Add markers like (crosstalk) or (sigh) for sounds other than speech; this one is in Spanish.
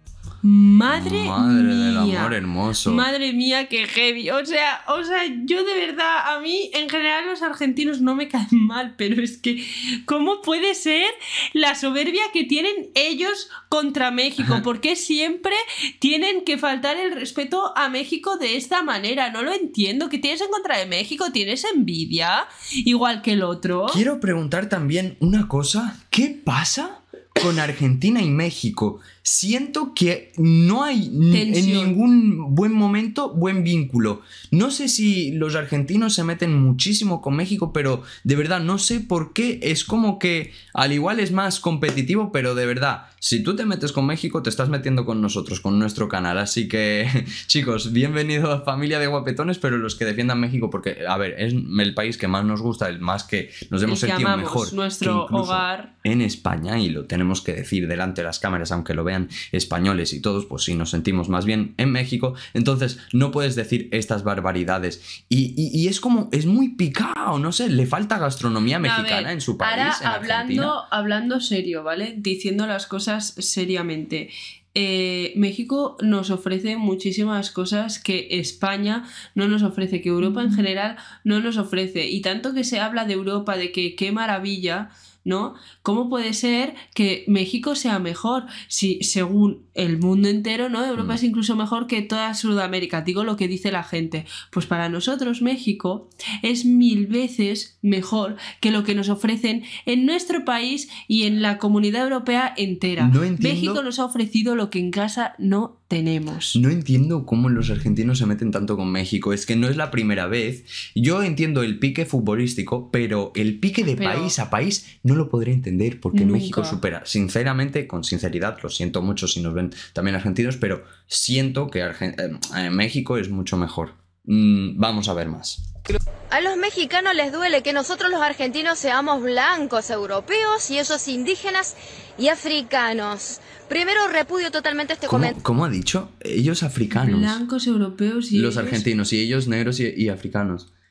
Madre, Madre del mía. amor hermoso. Madre mía, qué heavy. O sea, o sea, yo de verdad, a mí en general los argentinos no me caen mal, pero es que, ¿cómo puede ser la soberbia que tienen ellos contra México? ¿Por qué siempre tienen que faltar el respeto a México de esta manera? No lo entiendo. ¿Qué tienes en contra de México? ¿Tienes envidia? Igual que el otro. Quiero preguntar también una cosa. ¿Qué pasa con Argentina y México. Siento que no hay en ningún buen momento buen vínculo. No sé si los argentinos se meten muchísimo con México, pero de verdad no sé por qué. Es como que al igual es más competitivo, pero de verdad, si tú te metes con México, te estás metiendo con nosotros, con nuestro canal. Así que, (laughs) chicos, bienvenido a familia de guapetones, pero los que defiendan México, porque, a ver, es el país que más nos gusta, el más que nos hemos El que sentido amamos, mejor. nuestro hogar. En España, y lo tenemos que decir delante de las cámaras, aunque lo vean españoles y todos, pues sí, nos sentimos más bien en México. Entonces, no puedes decir estas barbaridades. Y, y- y es como, es muy picado, no sé, le falta gastronomía mexicana ver, en su país. Ahora en hablando, hablando serio, ¿vale? Diciendo las cosas seriamente. Eh, México nos ofrece muchísimas cosas que España no nos ofrece, que Europa en general no nos ofrece. Y tanto que se habla de Europa, de que qué maravilla, ¿no? ¿Cómo puede ser que México sea mejor si según el mundo entero, ¿no? Europa Mm. es incluso mejor que toda Sudamérica, digo lo que dice la gente. Pues para nosotros México es mil veces mejor que lo que nos ofrecen en nuestro país y en la comunidad europea entera. No entiendo- México nos ha ofrecido lo que en casa no tenemos. No entiendo cómo los argentinos se meten tanto con México. Es que no es la primera vez. Yo entiendo el pique futbolístico, pero el pique de Pero- país a país no lo podré entender porque Nunca. México supera. Sinceramente, con sinceridad, lo siento mucho si nos ven también argentinos, pero siento que Argen- eh, eh, México es mucho mejor. Mm, vamos a ver más. A los mexicanos les duele que nosotros los argentinos seamos blancos, europeos y ellos indígenas y africanos. Primero repudio totalmente este ¿Cómo, comentario. cómo ha dicho? Ellos africanos. Blancos europeos y los ellos- argentinos y ellos negros y, y africanos.